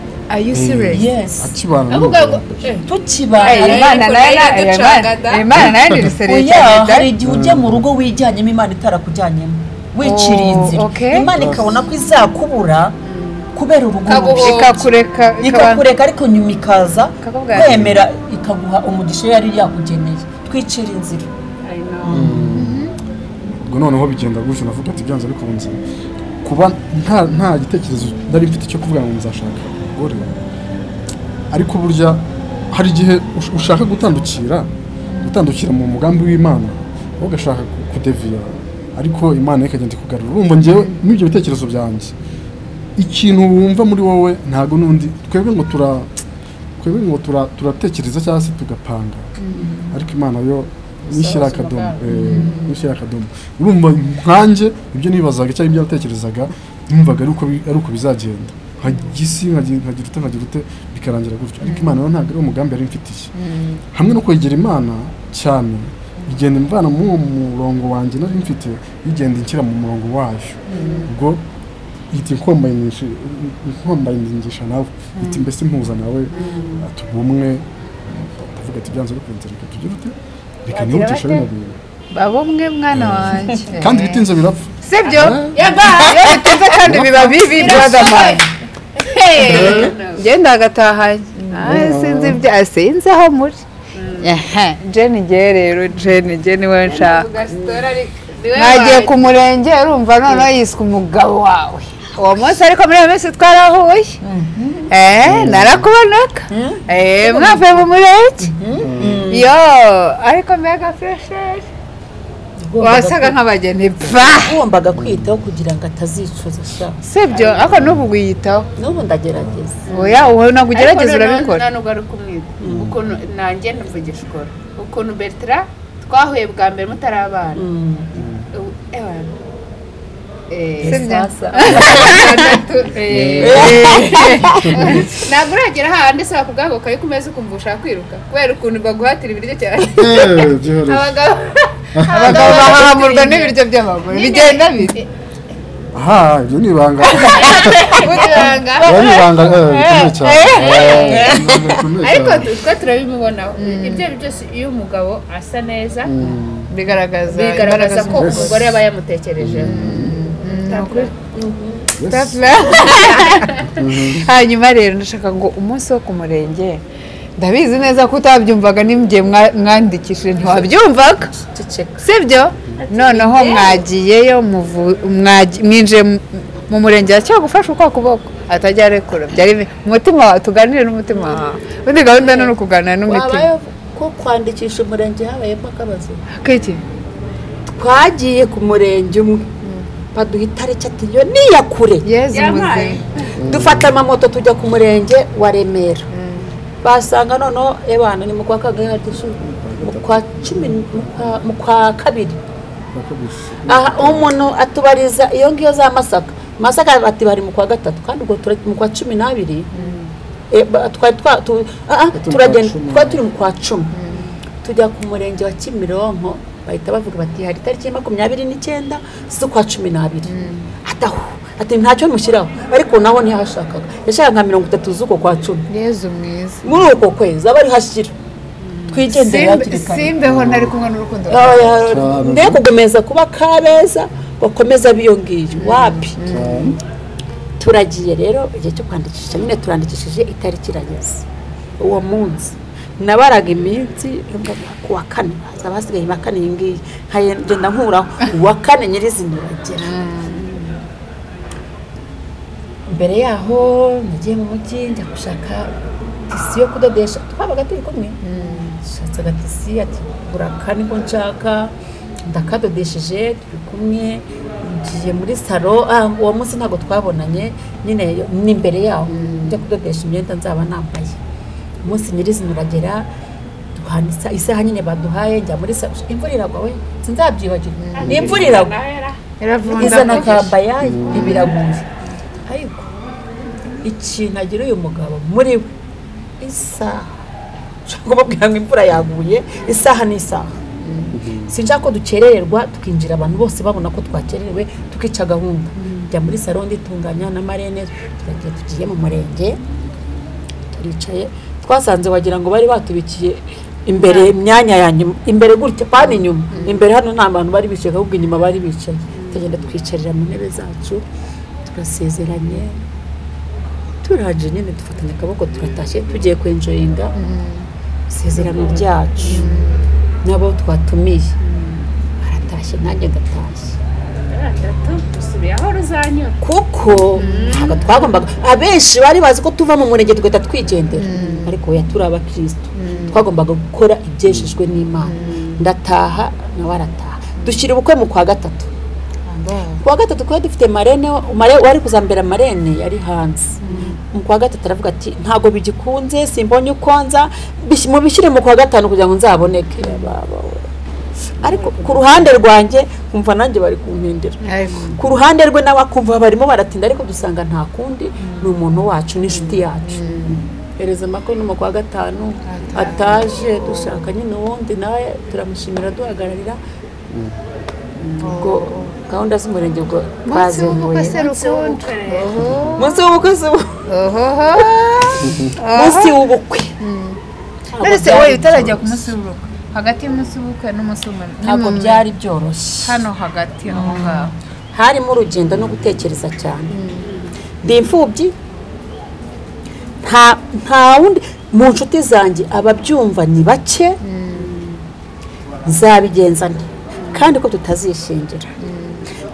Are you Eh, serious yes. Akibana wa mbere. eh, tukibana. Eh, Imana na yo. Imana- Imana na yo ni seriye oya cyane hari igihe ujya mu rugo wijyanyemo imana itarakujyanyemo wiciriye Oh, inzira okay. imana ikabona ko izakubura kubera rubi ikakureka ariko nyuma ikaza kwemera ikaguha umugisha yari yakugeneye. Twicira inzira. I know. ubwo noneho bigenda gutyo navuga ati byanze bikunze kuba nta nta gitekerezo nari mfite cyo kuvuga ngo nzashaka. Umugore ariko burya hari igihe ush- ushaka gutandukira gutandukira mu mugambi w'imana ugashaka ku- kudeviya ariko imana ikagenda ikugarura urumva ngewe n'ibyo bitekerezo byanjye. Ikintu wumva muri wowe ntabwo n'undi. Twebwe ngo tura twebwe ngo tura- turatekereza cyangwa se tugapanga. Ariko imana yo nishyira akadomo. eh, nishyira akadomo. Urumva nkanjye ibyo nibazaga cyangwa ibyo natekerezaga numvaga ari uko bizagenda. Nkajya isi nkagira nkagira ute nkagira ute bikarangira gutyo. Ariko imana yo ntabwo ari umugambi yari mfitiye hamwe no kwegera imana cyane igenda imvana muri uwo murongo wanjye nari mfite igenda inshyira mu murongo wayo. Ubwo ihita inkombayinisha nawe. Ihita mbese impuza nawe. Tuba umwe. Ndavuga ati byanze bikunze reka tugire ute? Reka bate? bino bintu. Baba umwe mwana wanjye. Kandi ibitinze birapfa. Sibyo? Yaba! iyo bitinze kandi biba bibi brother man. Hey! ngenda agatahanye Ah, sinzi ibya sinzi aho muri. Jeni ngewe rero jeni jeni we nshaka ni we mwagiye ku murenge urumva noneho yiswe umugabo wawe. Uwo munsi ariko muri iyo minsi twarahuye. Eh narakubonaga eh mwavuye mu murenge? Yo ariko mega fresheri wasaga nk'abageni. Pa ugombaga kwitaho kugira ngo atazicuza sha sibyo? Ariko n'ubu wiyitaho. N'ubu ndagerageza. Ntabwo ugerageza urabikora. nta nubwo ari kumwita ukuntu nanjye ntuvugisha ukora ukuntu bertira twahuye bwa mbere mutarabana Mm. Ubu- ewana. Eh, Sibyo? Sasa. gatandatu, eh. ntabwo uragera hahandi se bakubwira ngo kari ku meza ukumva ushaka kwiruka? Kubera ukuntu baguhatira ibiryo cyane. Eh, abagabo bahahamurwa n'ibiryo by'abagore. Bigenda bite? Aha ibyo ni ibanga. Ni ibanga eh, rikomeye cyane. Eh, ariko twe turabimubonaho. Ibyo ari byo byose iyo umugabo asa neza Mm. bigaragaza bigaragaza ko umugore aba yamutekerejeho Yes. Hanyuma rero ndashaka ngo umunsi wo ku murenge ndabizi neza ko utabyumvaga n'igihe mwa- mwandikishije ntiwabyumvaga sibyo noneho mwagiyeyo mwinjiye mu- mu murenge cyangwa gufasha uko kuboko atajya arekura byari umutima wawe tuganire n'umutima wawe ubundi gahunda ni ukuganira n'umutima ko kwandikisha umurenge habayemo akabazo kiki twagiye ku murenge umwe baduha itariki ati yo ni iya kure. Yezu Yabaye. muzima dufata amamoto tujya ku murenge wa remera. Basanga noneho ebana ni mu kwa kagari mu kwa cumi mu kwa- mu kwa kabiri. Aha umuntu atubariza iyo ngiyo za masaka. Masaka bati bari mu kwa gatatu kandi ubwo turi mu kwa cumi n'abiri. Eh, ba- twari twa- tu- kwa turagenda twari turi mu kwa cumi. Tujya ku murenge wa kimironko bahita bavuga bati hari itariki ya makumyabiri n'icyenda z'ukwa cumi n'abiri atahu ati ntacyo mushyiraho ariko naho ntiyahashakaga yashakaga nka mirongo itatu z'uko kwa cumi. Muri uko kwezi aba ari hashyira twigendere Simbe- hakiri kare. simbeho nari kumwe n'urukundo Ah, rwawe. ya- Cyane. nde kugomeza kuba kabeza bakomeza biyongiye wapi? Cyane. turagiye rero igihe cyo kwandikisha. Nyine turandikishije itariki irageze. Uwo munsi. Nabaraga iminsi ku wa kane. Hazaba hasigaye iya kane iyi ngiyi. Nkagenda nkuraho uwa kane nyirizina uragera mbere yaho nagiye mu mujyi njya gushaka tisi yo kudodesha. Twabaga turi kumwe. Nshatse agatisi ati gura kane ko nshaka. Ndakadodesheje turi kumwe. Ngiye muri salo. Ah, uwo munsi ntabwo twabonanye. Nyine ni imbere yaho. Njya kudodesha imyenda nzaba nambaye umunsi nyirizina uragera isaha nyine baduhaye njya muri salo imvura iragwa we sinzabyibagirwa. Ni imvura iragwa. izana kambaye ibiraguye ariko ikintu agira uyu mugabo muri we isaha. Ushobora kumubwira ngo imvura yaguye isaha n'isaha sinshaka ko dukerererwa tukinjira abantu bose babona ko twakererewe tukica gahunda. Njya muri salo nditunganya na marene turagiye tugiye mu murenge turicaye twasanze wagira ngo bari batubikiye imbere imyanya ya nyuma. Imbere gutya pani inyuma. Imbere hano nta bantu bari bicaye ahubwo inyuma bari bicaye. Tugenda twicarira mu ntebe zacu turasezeranye turaje nyine dufatanya akaboko turatashye tugiye kwenjoyinga isezerano ryacu. N'abo twatumiye. Baratashye nanjye ndatashye. Gatatu dusubiye aho ruzanyura. Kuko ntabwo twagombaga abenshi bari bazi ko tuva mu murenge tugahita twigendera. Ariko oya turi abakirisitu twagombaga gukora ibyejejwe n'imana. Ndataha nawe arataha dushyira ubukwe mu kwa gatatu. Ku wa gatatu twari dufite marene mare- wari kuzambera marene yari hanze. Mu kwa gatatu aravuga ati ntabwo bigikunze simbonye uko nza mubishyire mu kwa gatanu kugira ngo nzaboneke. We. Ariko ku ruhande rwanjye kumva nanjye bari kumpindira. Ku ruhande rwe nawe akumva barimo baratinda ariko dusanga nta kundi ni umuntu wacu n'inshuti yacu. Hereza amakuru mu kwa gatanu ataje dushaka nyine uwundi nawe turamushimira duhagararira. Ubwo gahunda z'umurenge ubwo twazivuye munsi w'ubukwe si munsi w'ubukwe. Ntabwo Mbese byari wowe utarajya ku munsi w'ubukwe. Hagati y'umunsi w'ubukwe n'umunsi w'umwe ntabwo byari byoroshye. Hano hagati aho ngaho. Harimo urugendo no gutekereza cyane. Ndi imfubyi nta wundi mu nshuti zanjye ababyumva ni bake. Nzabigenza nte kandi ko tutazishingira.